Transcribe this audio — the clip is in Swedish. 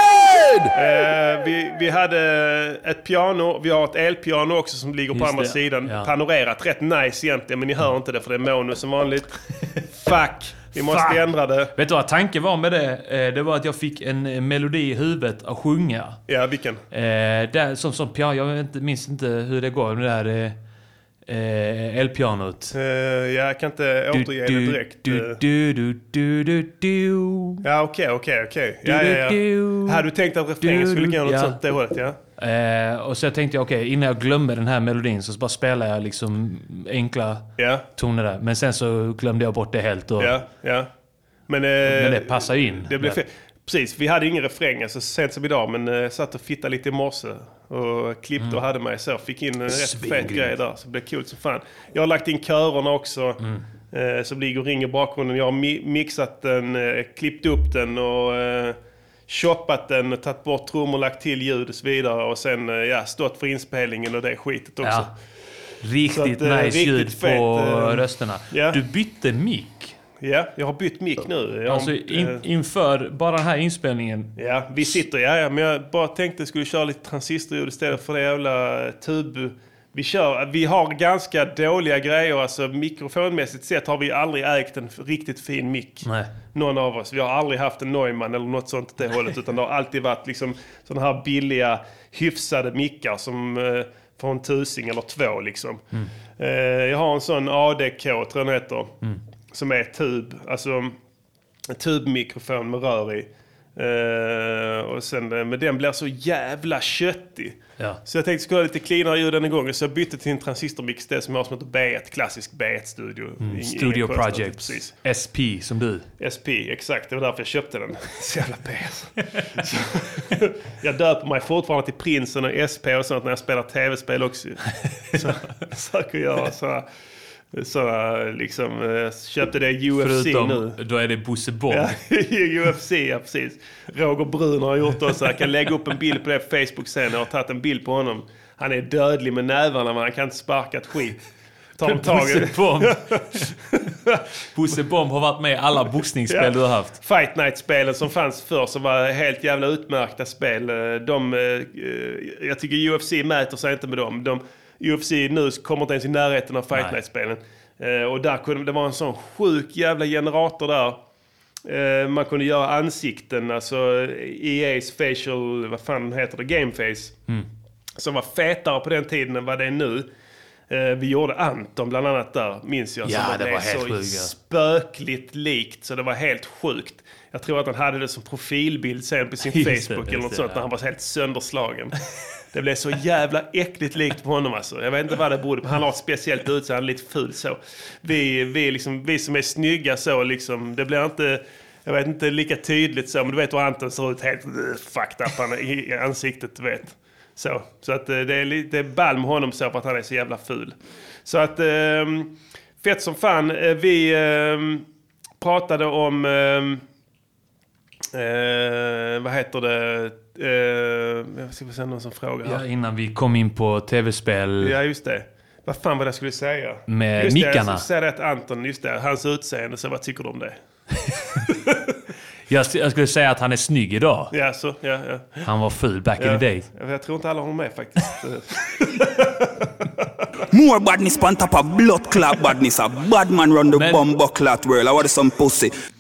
Eh, vi, vi hade ett piano, vi har ett elpiano också som ligger på Just andra det, sidan. ja. Panorerat rätt nice egentligen, men ni hör inte det för det är mono som vanligt. Fuck! Vi måste Fuck. ändra det. Vet du vad tanken var med det? Eh, Det var att jag fick en eh, melodi i huvudet att sjunga. Ja, vilken? Eh, där, som, som piano, jag vet inte, minns inte hur det går med det där eh, eh, elpianot. Eh, jag kan inte Du, återge det du, direkt. Du, Eh, du, du, du, du, du. Ja, okej, okej, okej. Ja, ja, ja. du. Hade du tänkt att refrängen Du, skulle du, gå något ja. sånt det hållet, ja? Eh, och så tänkte jag, okej, innan jag glömmer den här melodin så bara spelar jag liksom enkla Ja, toner där. Men sen så glömde jag bort det helt. Och, ja, ja. Men, eh, Men det passar ju in. Det blev där. fel. Precis, vi hade ingen refräng alltså, så sent som idag, men eh, satt och fittade lite i morse och klippte och hade mig så. Fick in en rätt fet Mm. Svingrymt. grej där, så det blev kul som fan. Jag har lagt in körerna också, Mm. eh, som ligger och ringer i bakgrunden. Jag har mi- mixat den, eh, klippt upp den och eh, shoppat den, och tagit bort trummor, lagt till ljud och så vidare. Och sen eh, ja, stått för inspelningen och det skitet Ja. också. Så att, Riktigt eh, nice riktigt ljud fet, på eh, rösterna. ja. Du bytte mick. Ja, jag har bytt mick nu. Jag har- Alltså eh, in, inför bara den här inspelningen. Ja, vi sitter, ja, ja, men jag bara tänkte jag skulle köra lite transistorljud istället för det jävla tub... Vi, kör, vi har ganska dåliga grejer, alltså mikrofonmässigt sett har vi aldrig ägt en f- riktigt fin mick. Nej. Någon av oss. Vi har aldrig haft en Neumann eller något sånt åt det hållet, utan det har alltid varit liksom sådana här billiga, hyfsade mickar som eh, får en tusing eller två liksom. Mm. Eh, jag har en sån ADK, tror jag den heter, Mm. som är tub, alltså en tubmikrofon med rör i. Eh, och sen, eh, men den blir så jävla köttig. Ja. Så jag tänkte skulle ha lite cleanare ljud den gången, så jag bytte till en transistormix, det som jag har som heter B1, klassisk B1-studio. Mm. Studio Project. typ, Precis. SP som du. SP, exakt. Det var därför jag köpte den. Så jävla PS. Så- jag döper mig fortfarande till Prinsen och SP och sånt när jag spelar tv-spel också. Så jag försöker göra såna, såna liksom, eh, köpte det i UFC nu. Förutom, då är det Bosse Borg. Ja, i UFC, ja precis. Roger Brun har gjort det också. Jag kan lägga upp en bild på det på Facebook sen. Jag har tagit en bild på honom. Han är dödlig med nävarna men han kan inte sparka ett skit. Tar de tag i Bosse Bomb. Bosse Bomb har varit med i alla boxningsspel Ja. du har haft. Fight Night-spelen som fanns förr som var helt jävla utmärkta spel. eh, De, eh, eh, jag tycker UFC mäter sig inte med dem. De, UFC nu kommer inte ens i närheten av Fight Nej. Night-spelen. Eh, Och där kunde, det var en sån sjuk jävla generator där. Eh, Man kunde göra ansikten, alltså EA's facial, vad fan heter det, gameface. Mm. Som var fetare på den tiden än vad det är nu. Eh, Vi gjorde Anton bland annat där, minns jag. Ja, som det blev var helt så sjukt, ja. spökligt likt så det var helt sjukt. Jag tror att han hade det som profilbild sen på sin Just det, Facebook eller just något det, sånt när ja. han var helt sönderslagen. Det blev så jävla äckligt likt på honom alltså. Jag vet inte vad det berodde på. Han har ett speciellt utseende, han är lite ful så. Vi, vi, liksom, vi som är snygga så liksom, det blir inte Jag vet inte lika tydligt så, men du vet hur Anton ser ut helt eh, fucked up han är i i ansiktet, du vet. Så, så att eh, det är lite ball med honom så för att han är så jävla ful. Så att, ehm, fett som fan. Eh, Vi ehm, pratade om, ehm, eh, vad heter det, eh, jag ska få se någon som frågar här. Ja, innan vi kom in på tv-spel. Ja, just det. Vad fan var det jag skulle säga? Med just det, mickarna. Jag skulle säga det att Anton, just det, hans utseende, så vad tycker du om det? Jag, jag skulle säga att han är snygg idag. Ja, så, ja, ja. Han var ful back Ja. in the day. Jag, jag tror inte alla håller med faktiskt. More badness on top of blood clot badness. A bad man run the Men- bomb clot world. I want some pussy.